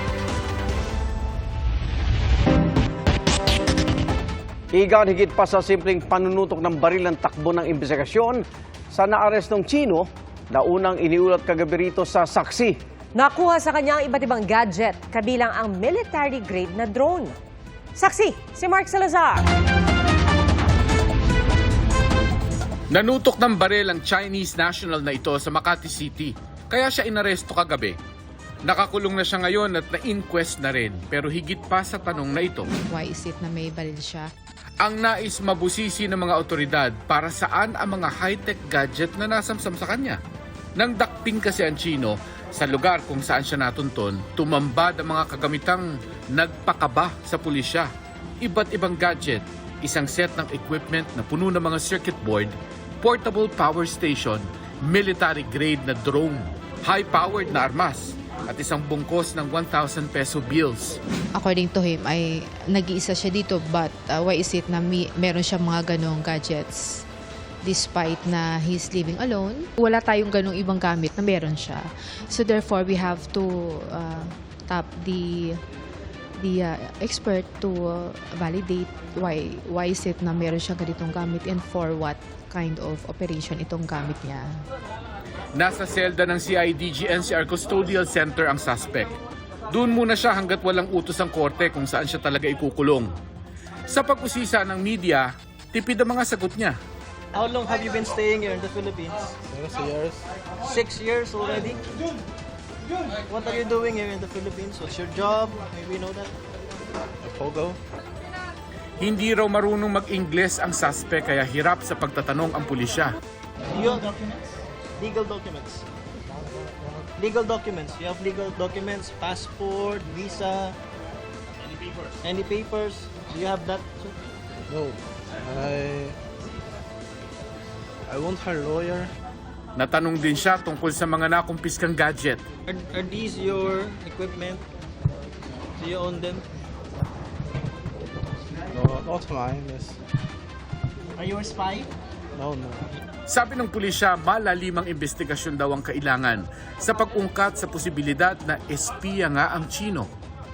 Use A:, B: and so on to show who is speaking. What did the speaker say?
A: Igan higit pa sa simpleng panunutok ng baril ng takbo ng investigasyon sa naarestong Chino na unang iniulat kagabi rito sa saksi.
B: Nakuha sa kanya ang iba't ibang gadget, kabilang ang military-grade na drone. Saksi, si Mark Salazar.
C: Nanutok ng baril ang Chinese national na ito sa Makati City, kaya siya inaresto kagabi. Nakakulong na siya ngayon at na-inquest na rin, pero higit pa sa tanong na ito.
D: Why is it na may baril siya?
C: Ang nais mabusisi ng mga otoridad para saan ang mga high-tech gadget na nasamsam sa kanya. Nang dakpin kasi ang Chino sa lugar kung saan siya natunton, tumambad ang mga kagamitang nagpakaba sa pulisya. Iba't ibang gadget, isang set ng equipment na puno ng mga circuit board, portable power station, military-grade na drone, high-powered na armas, at isang bungkos ng 1,000 peso bills.
D: According to him, ay nag-iisa siya dito but uh, why is it na mi- meron siya mga ganong gadgets? Despite na he's living alone, wala tayong ganong ibang gamit na meron siya. So therefore, we have to uh, tap the the uh, expert to uh, validate why why is it na meron siya ganitong gamit and for what kind of operation itong gamit niya.
C: Nasa selda ng CIDG NCR Custodial Center ang suspect. Doon muna siya hanggat walang utos ang korte kung saan siya talaga ikukulong. Sa pag-usisa ng media, tipid ang mga sagot niya.
E: How long have you been staying here in the Philippines?
F: Six years.
E: Six years already? What are you doing here in the Philippines? What's your job? Maybe we know that.
F: A Pogo.
C: Hindi raw marunong mag-Ingles ang suspect kaya hirap sa pagtatanong ang pulisya.
E: Do you have documents? Legal documents. Legal documents. You have legal documents, passport, visa. Any papers? Any papers? Do you have that? sir?
F: No. I. I want her lawyer.
C: Natanong din siya tungkol sa mga nakumpiskang gadget.
E: Are, are these your equipment? Do you own them?
F: No, not. Yes.
E: Are you a spy?
F: No, no.
C: Sabi ng pulisya, malalimang investigasyon daw ang kailangan sa pag-ungkat sa posibilidad na espiya nga ang Chino.